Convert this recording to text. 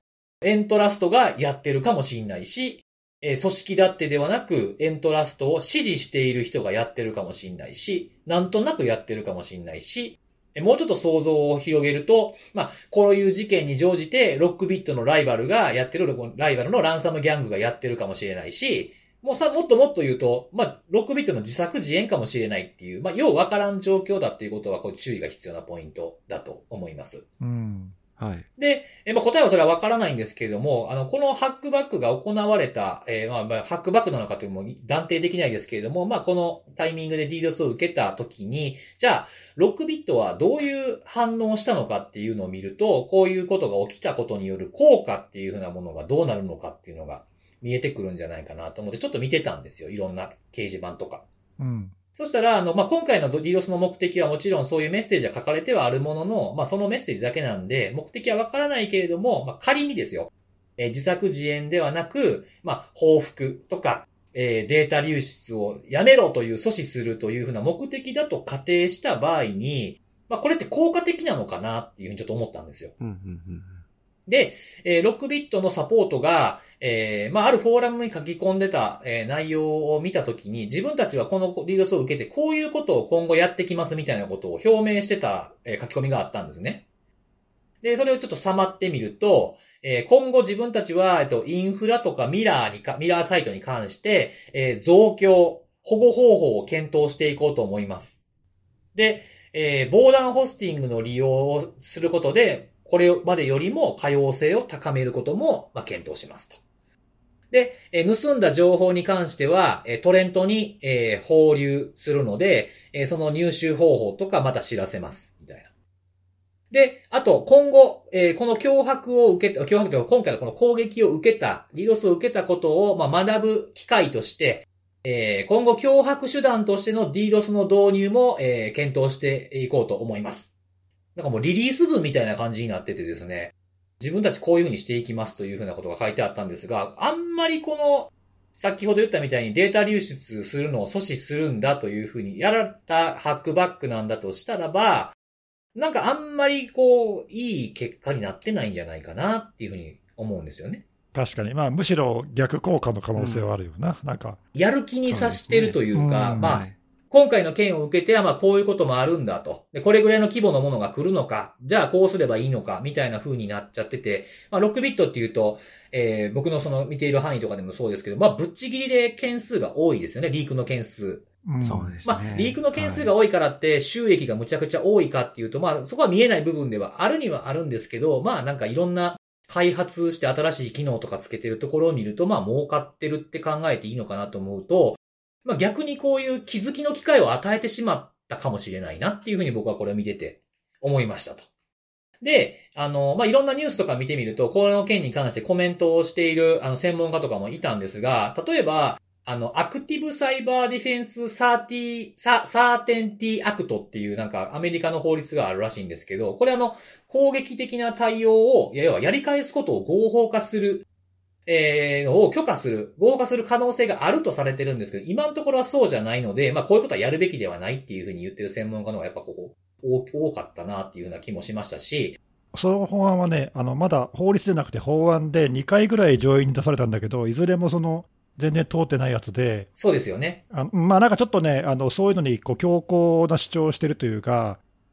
エントラストがやってるかもしれないし、え組織だってではなく、エントラストを支持している人がやってるかもしれないし、なんとなくやってるかもしれないし、もうちょっと想像を広げると、まあ、こういう事件に乗じて、ロックビットのライバルがやってる、ライバルのランサムギャングがやってるかもしれないし、もうさ、もっともっと言うと、まあ、ロックビットの自作自演かもしれないっていう、まあ、ようわからん状況だっていうことは、こう、注意が必要なポイントだと思います。うん。はい。で、えまあ、答えはそれはわからないんですけれども、あの、このハックバックが行われた、えーまあ、まあ、ハックバックなのかというのも断定できないですけれども、まあ、このタイミングで DDoS を受けた時に、じゃあ、ロックビットはどういう反応をしたのかっていうのを見ると、こういうことが起きたことによる効果っていうふうなものがどうなるのかっていうのが見えてくるんじゃないかなと思って、ちょっと見てたんですよ。いろんな掲示板とか。うん。そしたら、あの、まあ、今回の DDoS の目的はもちろんそういうメッセージは書かれてはあるものの、まあ、そのメッセージだけなんで、目的はわからないけれども、まあ、仮にですよ、えー自作自演ではなく、まあ、報復とか、えーデータ流出をやめろという阻止するというふうな目的だと仮定した場合に、まあ、これって効果的なのかなっていうふうにちょっと思ったんですよ。うん、うん、うん。で、えーロックビットのサポートが、えーまあ、あるフォーラムに書き込んでた、えー内容を見たときに、自分たちはこの DDoS を受けて、こういうことを今後やってきますみたいなことを表明してた、えー書き込みがあったんですね。で、それをちょっとさまってみると、えー今後自分たちは、えっと、インフラとかミラーにか、ミラーサイトに関して、えー増強、保護方法を検討していこうと思います。で、えー防弾ホスティングの利用をすることで、これまでよりも可用性を高めることも、ま、検討しますと。で、えー盗んだ情報に関しては、えトレントに、え放流するので、えその入手方法とかまた知らせます。みたいな。で、あと、今後、えーこの脅迫を受けた、脅迫というか今回のこの攻撃を受けた、DDoS を受けたことを、まあ、学ぶ機会として、えー今後脅迫手段としての DDoS の導入も、えー検討していこうと思います。なんかもうリリース文みたいな感じになっててですね、自分たちこういうふうにしていきますというふうなことが書いてあったんですが、あんまりこの、先ほど言ったみたいにデータ流出するのを阻止するんだというふうにやられたハックバックなんだとしたらば、なんかあんまりこう、いい結果になってないんじゃないかなっていうふうに思うんですよね。確かに。まあむしろ逆効果の可能性はあるよな。なんか。やる気にさしてるというか、そうねうんまあ、はい今回の件を受けては、まあ、こういうこともあるんだと。で、これぐらいの規模のものが来るのか、じゃあこうすればいいのか、みたいな風になっちゃってて、まあ、6ビットっていうと、えー僕のその見ている範囲とかでもそうですけど、まあ、ぶっちぎりで件数が多いですよね、リークの件数。うんそうですね。まあ、リークの件数が多いからって、収益がむちゃくちゃ多いかっていうと、まあ、そこは見えない部分ではあるにはあるんですけど、まあ、なんかいろんな開発して新しい機能とかつけてるところを見ると、まあ、儲かってるって考えていいのかなと思うと、まあ、逆にこういう気づきの機会を与えてしまったかもしれないなっていうふうに僕はこれを見てて思いましたと。で、あの、まあ、いろんなニュースとか見てみると、この件に関してコメントをしている、あの、専門家とかもいたんですが、例えば、あの、アクティブサイバーディフェンス30、ササーテンティアクトっていうなんかアメリカの法律があるらしいんですけど、これあの、攻撃的な対応を、いや要はやり返すことを合法化する、えー、のを許可する、合法化する可能性があるとされてるんですけど、今のところはそうじゃないので、まあこういうことはやるべきではないっていうふうに言ってる専門家の方がやっぱここ、多多かったなっていうような気もしましたし、その法案はね、あのまだ法律でなくて法案で2回ぐらい上院に出されたんだけど、いずれもその全然通ってないやつで、そうですよね。あのまあ、なんかちょっとね、あのそういうのにこう強硬な主張をしてるというか、